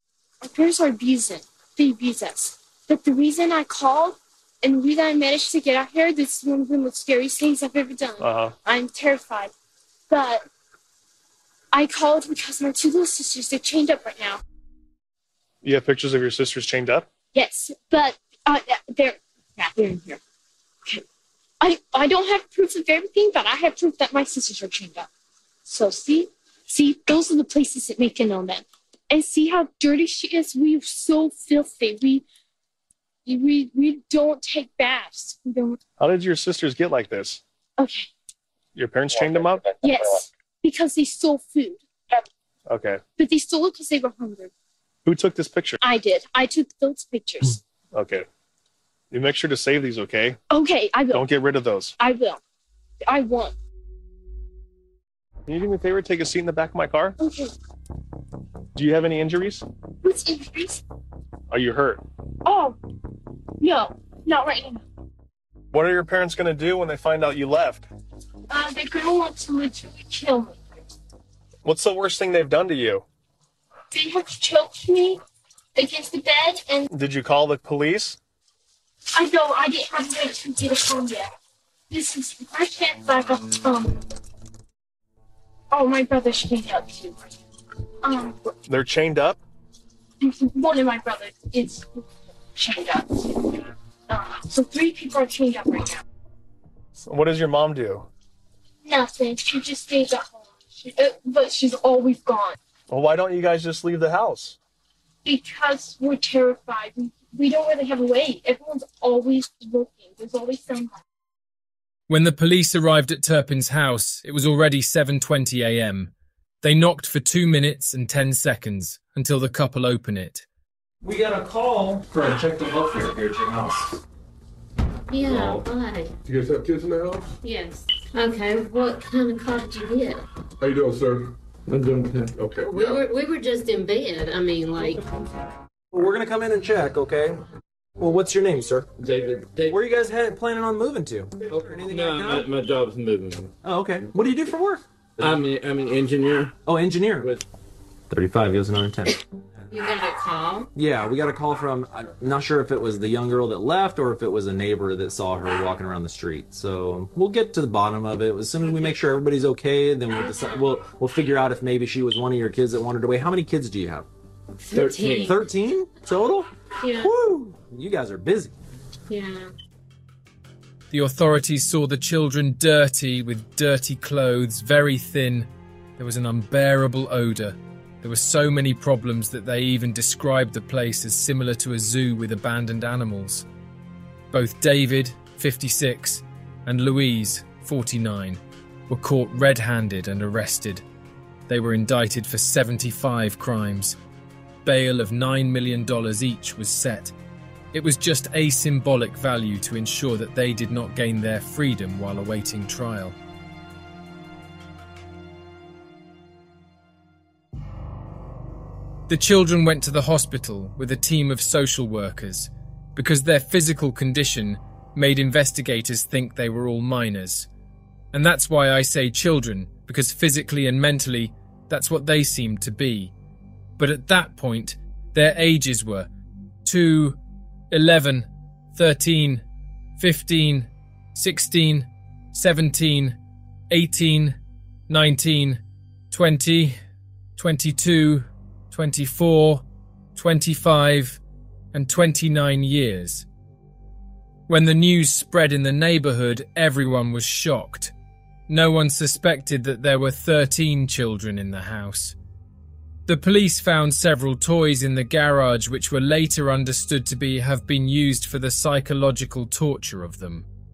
our parents are abusing. They abuse us. But the reason I called and the reason I managed to get out here, this is one of the most scariest things I've ever done. Uh huh. I'm terrified. But I called because my two little sisters, they're chained up right now. You have pictures of your sisters chained up? Yes, but uh, they're, yeah, they're in here. Okay. I, I don't have proof of everything, but I have proof that my sisters are chained up. So see, see, those are the places that make it on them. And see how dirty she is? We are so filthy. We, we, we don't take baths. We don't. How did your sisters get like this? Okay. Your parents chained them up? Yes, because they stole food. Okay. But they stole it because they were hungry. Who took this picture? I did. I took those pictures. Okay. You make sure to save these, okay? okay, I will. Don't get rid of those. I will. I won't. Can you do me a favor? Take a seat in the back of my car. Okay. Do you have any injuries? What's injuries? Are you hurt? Oh, no, not right now. What are your parents going to do when they find out you left? Uh, they're gonna want to literally kill me. What's the worst thing they've done to you? They have choked me against the bed, and Did you call the police? I know I didn't have a way to get a home yet. This is the first chance I got um. Oh, my brother should be up too. Um, They're chained up? One of my brothers is chained up. Uh, so three people are chained up right now. What does your mom do? Nothing. She just stays at home. She, uh, but she's always gone Well, why don't you guys just leave the house? because we're terrified. We, we don't really have a way. Everyone's always looking. There's always someone. When the police arrived at Turpin's house, it was already 7:20 a.m. They knocked for 2 minutes and 10 seconds until the couple opened it. We got a call for a check the welfare here at your house. Yeah, why? You guys have kids in the house? Yes. Okay, what kind of call did you get? How you doing, sir? I'm doing good. Okay. We yeah. were we were just in bed. I mean, like Well, we're gonna come in and check, okay? Well, what's your name, sir? David. David. Where you guys had, planning on moving to? Or No, like my, that? my job's moving. Oh, okay. What do you do for work? I'm a, I'm an engineer. Oh, engineer. With 35 gives another 10. you got a call. Yeah, we got a call from, I'm not sure if it was the young girl that left or if it was a neighbor that saw her walking around the street. So we'll get to the bottom of it. As soon as we make sure everybody's okay, then we'll, decide, we'll, we'll figure out if maybe she was one of your kids that wandered away. How many kids do you have? 13. 13 total? Yeah. Woo! You guys are busy. Yeah. The authorities saw the children dirty with dirty clothes, very thin. There was an unbearable odour. There were so many problems that they even described the place as similar to a zoo with abandoned animals. Both David, 56, and Louise, 49, were caught red handed and arrested. They were indicted for 75 crimes. Bail of $9 million each was set. It was just a symbolic value to ensure that they did not gain their freedom while awaiting trial. The children went to the hospital with a team of social workers because their physical condition made investigators think they were all minors. And that's why I say children, because physically and mentally, that's what they seemed to be. But at that point, their ages were 2, 11, 13, 15, 16, 17, 18, 19, 20, 22, 24, 25, and 29 years. When the news spread in the neighbourhood, everyone was shocked. No one suspected that there were 13 children in the house. The police found several toys in the garage which were later understood to be have been used for the psychological torture of them.